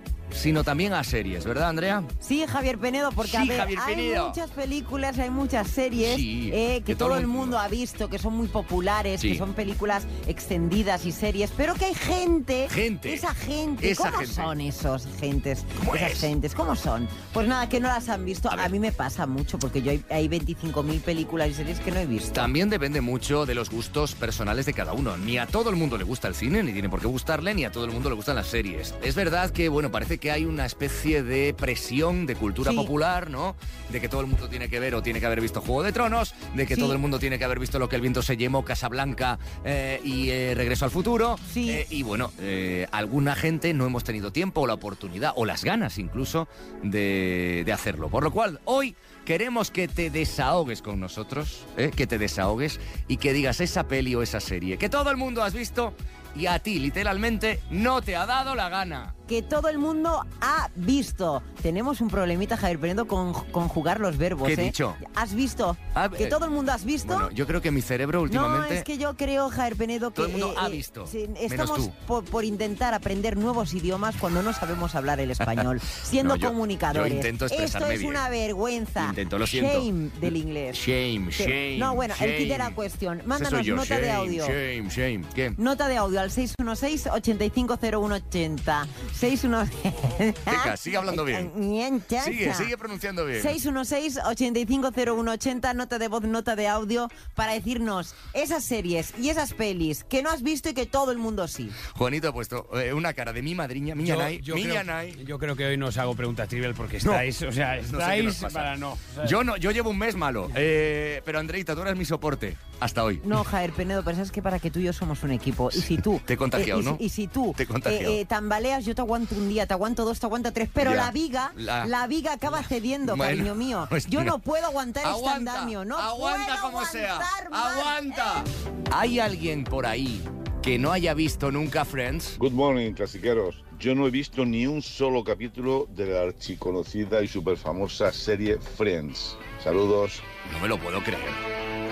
sino también a series, ¿verdad, Andrea? Sí, Javier Penedo, porque a Sí, ver, Javier hay Penedo. muchas películas, hay muchas series Sí, eh, que, todo, el mundo mundo. ha visto, que son muy populares, Sí. que son películas extendidas y series, pero que hay gente, Gente. esa gente, Esa ¿cómo gente. son esos gentes, ¿Cómo esas es? gentes, cómo son? Pues nada, que no las han visto. A A, ver. mí me pasa mucho porque yo hay, hay 25.000 películas y series que no he visto. También depende mucho de los gustos personales de cada uno. Ni a todo el mundo le gusta el cine, ni tiene por qué gustarle, ni a todo el mundo le gustan las series. Es verdad que, bueno, parece que hay una especie de presión de cultura Sí. popular, ¿no? De que todo el mundo tiene que ver o tiene que haber visto Juego de Tronos, de que Sí. todo el mundo tiene que haber visto Lo que el viento se llevó, Casablanca eh, y eh, Regreso al futuro. Sí. Eh, y bueno, eh, alguna gente no hemos tenido tiempo o la oportunidad o las ganas incluso de, de hacerlo. Por lo cual, hoy queremos que te desahogues con nosotros, ¿eh? que te desahogues y que digas esa peli o esa serie que todo el mundo has visto y a ti literalmente no te ha dado la gana. que todo el mundo ha visto. Tenemos un problemita, Javier Penedo, con conjugar los verbos. ¿Qué he ¿eh? dicho? ¿Has visto? Ah, ¿Que eh, todo el mundo has visto? Bueno, yo creo que mi cerebro últimamente... No, es que yo creo, Javier Penedo, que... Todo el mundo eh, ha eh, visto, sí, menos Estamos tú. por, por intentar aprender nuevos idiomas cuando no sabemos hablar el español, siendo No, yo- comunicadores. yo intento Esto expresarme es bien. una vergüenza. Intento, lo siento. Shame del inglés. Shame, Sí. shame. No, bueno, el kit de la shame. cuestión. Ese Mándanos soy yo. nota de Shame, audio. Shame, shame. ¿Qué? Nota de audio al 616-850180. 616... Venga, sigue hablando bien. Sigue, Sigue, sigue pronunciando bien. 616-850180, nota de voz, nota de audio, para decirnos esas series y esas pelis que no has visto y que todo el mundo sí. Juanito ha puesto eh, una cara de mi madriña, miña nai, miña nai. yo creo que hoy no os hago preguntas trivial porque estáis, o sea, No sé qué estáis nos pasa. para no. o sea, Yo no, yo llevo un mes malo. Eh, pero Andreita, tú eres mi soporte hasta hoy. No, Javier Penedo, pero sabes que para que tú y yo somos un equipo. Y si tú. Te he contagiado, eh, y si- ¿no? Y si tú. Te he contagiado. eh, eh, tambaleas, yo te aguanto un día, te aguanto dos, te aguanto tres. Pero Ya. la viga, La- la, viga acaba cediendo, Bueno, cariño mío. pues yo no. no, puedo aguantar este aguanta, andamio, ¿no? aguanta puedo como sea, aguantar más. Eh. aguanta. ¿Hay alguien por ahí que no haya visto nunca Friends? Good morning, clasiqueros. Yo no he visto ni un solo capítulo de la archiconocida y superfamosa serie Friends. Saludos. No me lo puedo creer.